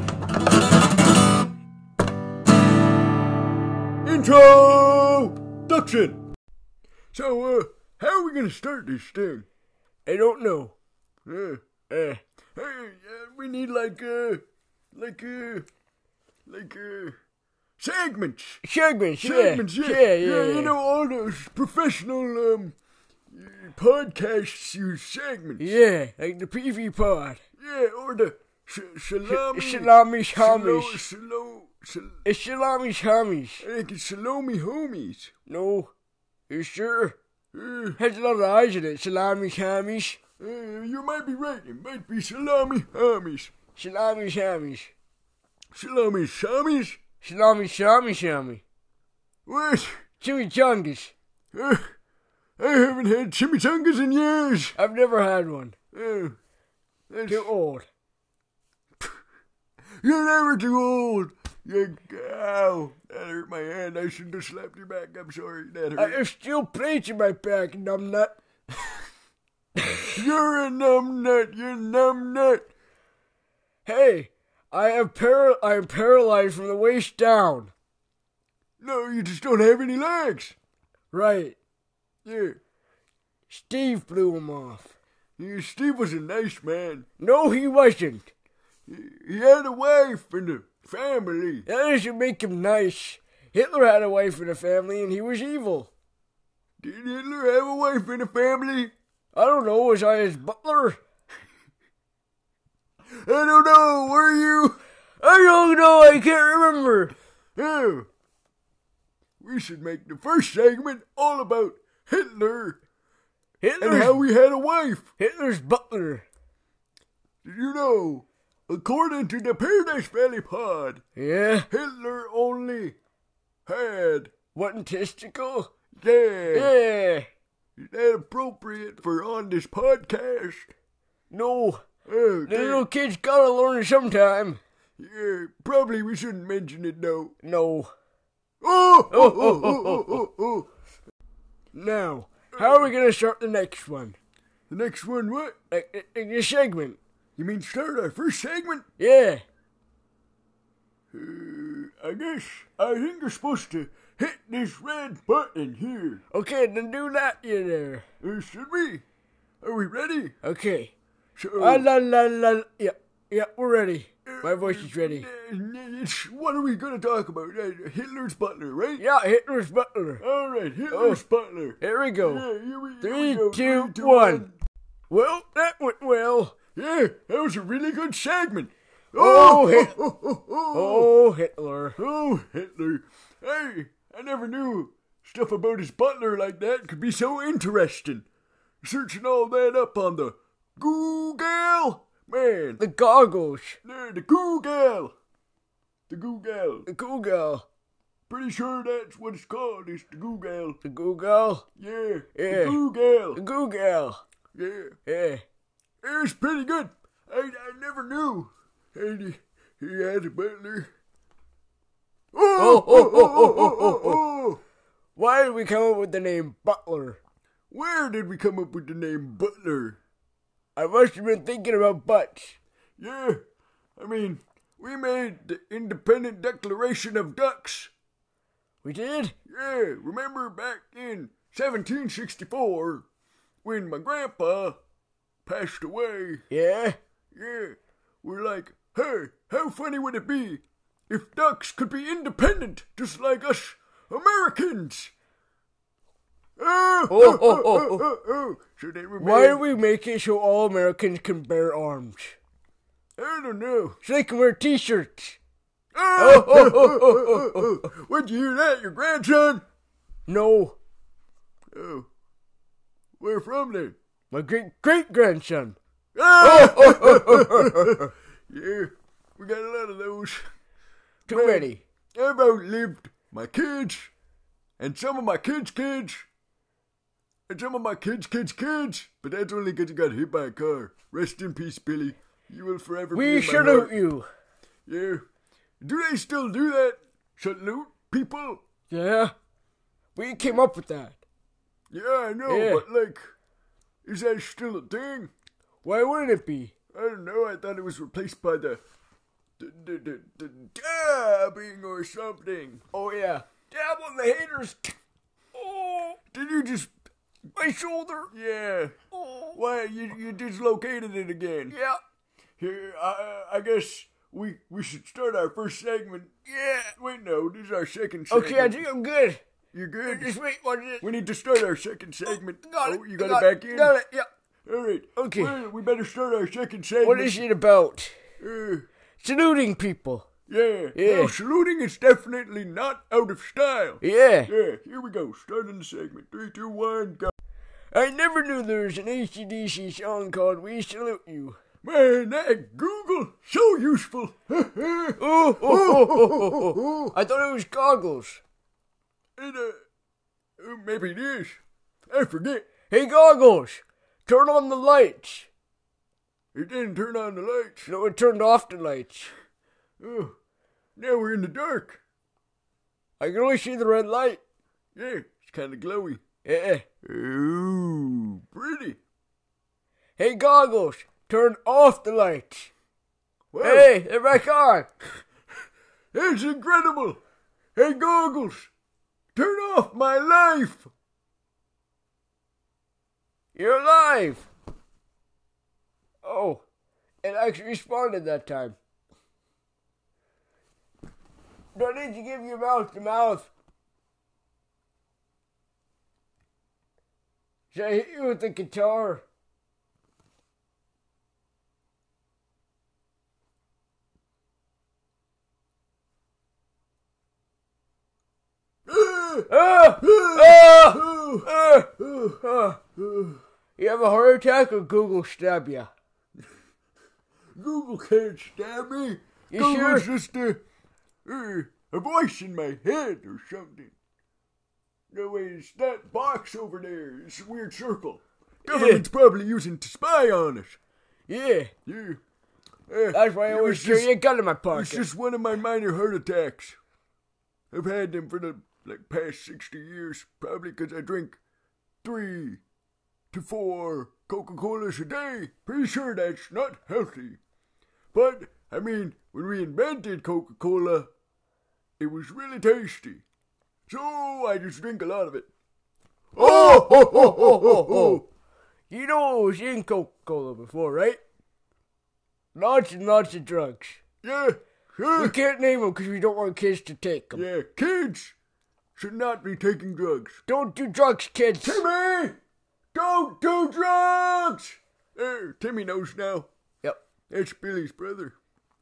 Introduction! So, uh, how are we gonna start this thing? I don't know. Uh, uh, hey, uh, we need like, uh, like, uh, like, uh, segments. Segments, yeah. Segments, yeah. yeah, yeah, yeah. You know, all those professional, um, uh, podcasts use segments. Yeah, like the PV pod. Yeah, or the sh- salami. Salami salo- homies. salo- sal- It's salami's homies. I think it's salami homies. No, you sure? Uh, Has a lot of eyes in it. Salami's homies. uh, you might be right. It might be salami homies. Salami's homies. Salami homies? Salami, salami, salami. What? Chimichangas. Uh, I haven't had chimichangas in years. I've never had one. Uh, that's- Too old. You're never too old. You, ow, that hurt my hand. I shouldn't have slapped your back. I'm sorry. That I hurt. have still plates in my back, and I'm not. You're a numbnut. You're numbnut. Hey, I am par- I am paralyzed from the waist down. No, you just don't have any legs. Right. Yeah. Steve blew him off. yeah Steve was a nice man. No, he wasn't. He had a wife and a family. That doesn't make him nice. Hitler had a wife and a family, and he was evil. Did Hitler have a wife and a family? I don't know, was I his butler? I don't know. Were you? I don't know, I can't remember. Oh. We should make the first segment all about Hitler and how Hitler's, he had a wife. Hitler's butler. Did you know? According to the Paradise Valley Pod, Yeah? Hitler only had, One testicle? yeah, Yeah. is that appropriate for on this podcast? No. Oh, The dear. little kid's gotta learn sometime. yeah, probably we shouldn't mention it though. No. Oh, oh, oh, oh, oh, oh, oh. Now, how are we gonna start the next one? The next one, what? Like, like the segment? You mean start our first segment? Yeah. I guess I think you're supposed to hit this red button here. Okay, then do that, you there. Uh, should we? Are we ready? Okay. So, Ah, la, la, la. Yep, yep, we're ready. My voice is ready. It's- What are we going to talk about? Uh, Hitler's butler, right? Yeah, Hitler's butler. All right, Hitler's butler. Here we Yeah, go. here we, here we Three, go. two, one. Well, that went well. Yeah, that was a really good segment. Oh, Hit- oh, oh, oh, Oh, Hitler. oh, Hitler. Hey, I never knew stuff about his butler like that could be so interesting. Searching all that up on the Google. Man, The goggles. there, the Google. The Google. The Google. Pretty sure that's what it's called. It's the Google. The Google. Yeah. Yeah. The Google. The Google. Yeah. Yeah. It's pretty good. I, I never knew. And he, he had a butler. Oh, oh, oh, oh, oh, oh, oh. Why did we come up with the name Butler? Where did we come up with the name Butler? I must have been thinking about butts. Yeah. I mean, we made the Independent Declaration of Ducks. We did? Yeah, remember back in 1764 when my grandpa passed away? Yeah. Yeah. We're like, hey, how funny would it be if ducks could be independent, just like us Americans? Oh, Oh, oh, oh, oh, oh. So they were Why do made- we make it so all Americans can bear arms? I don't know. So they can wear t-shirts. Oh, oh, oh, oh, oh, oh. Where'd you hear that? Your grandson? No. Oh. Where from then? My great great grandson. Ah! yeah, we got a lot of those. Too Well- many. I've outlived my kids, and some of my kids' kids, and some of my kids' kids' kids. But that's only 'cause you got hit by a car. Rest in peace, Billy. You will forever be in We my salute heart. you. Yeah. Do they still do that? Salute people? Yeah. We came up with that. Yeah, I know, Yeah. but like, is that still a thing? Why wouldn't it be? I don't know. I thought it was replaced by the the the, the, the dabbing or something. Oh yeah. Dab on the haters. Oh, Did you just? my shoulder. Yeah. Oh. Why you you dislocated it again? Yeah. Here, I I guess we we should start our first segment. Yeah. Wait, no, this is our second. segment. Okay, I think I'm good. You're good. Just wait, watch it. We need to start our second segment. Got it. Oh, you got, got it back in. Got it. Yeah. All right. Okay. Well, we better start our second segment. What is it about? Uh, Saluting people. yeah. Yeah. No, saluting is definitely not out of style. Yeah. Yeah, here we go. Starting the segment. Three, two, one, go. I never knew there was an ACDC song called We Salute You. Man, that Google so useful. Ooh, oh, oh, oh, oh, oh. I thought it was goggles. And, uh, uh, maybe it is. I forget. Hey, goggles, turn on the lights. It didn't turn on the lights. No, it turned off the lights. Oh, now we're in the dark. I can only see the red light. Yeah, it's kind of glowy. Yeah. Ooh, pretty. Hey, goggles, turn off the lights. Wow, Hey, they're back on. that's incredible. Hey, goggles, turn off my life. You're alive. Oh, it actually responded that time. Do I need to give you mouth to mouth? Should I hit you with the guitar? Ah, Ah! Ah! oh, Ah! oh, Ah! oh. You have a heart attack or Google stab ya? Google can't stab me. You Google's just a, uh, a voice in my head or something. No, wait, it's that box over there. It's a weird circle. Government's probably using to spy on us. Yeah, Yeah. Uh, that's why I it always was carry just- a gun in my It's pocket. just one of my minor heart attacks. I've had them for the like past 60 years, probably 'cause I drink three to four Coca Colas a day. Pretty sure that's not healthy. But, I mean, when we invented Coca Cola, it was really tasty. So I just drink a lot of it. Oh, ho, ho, ho, ho, ho. You know what was in Coca Cola before, right? Lots and lots of drugs. Yeah, We sure. can't name them because we don't want kids to take them. Yeah, kids should not be taking drugs. Don't do drugs, kids. Timmy! Don't do drugs! Uh, Timmy knows now. Yep. It's Billy's brother.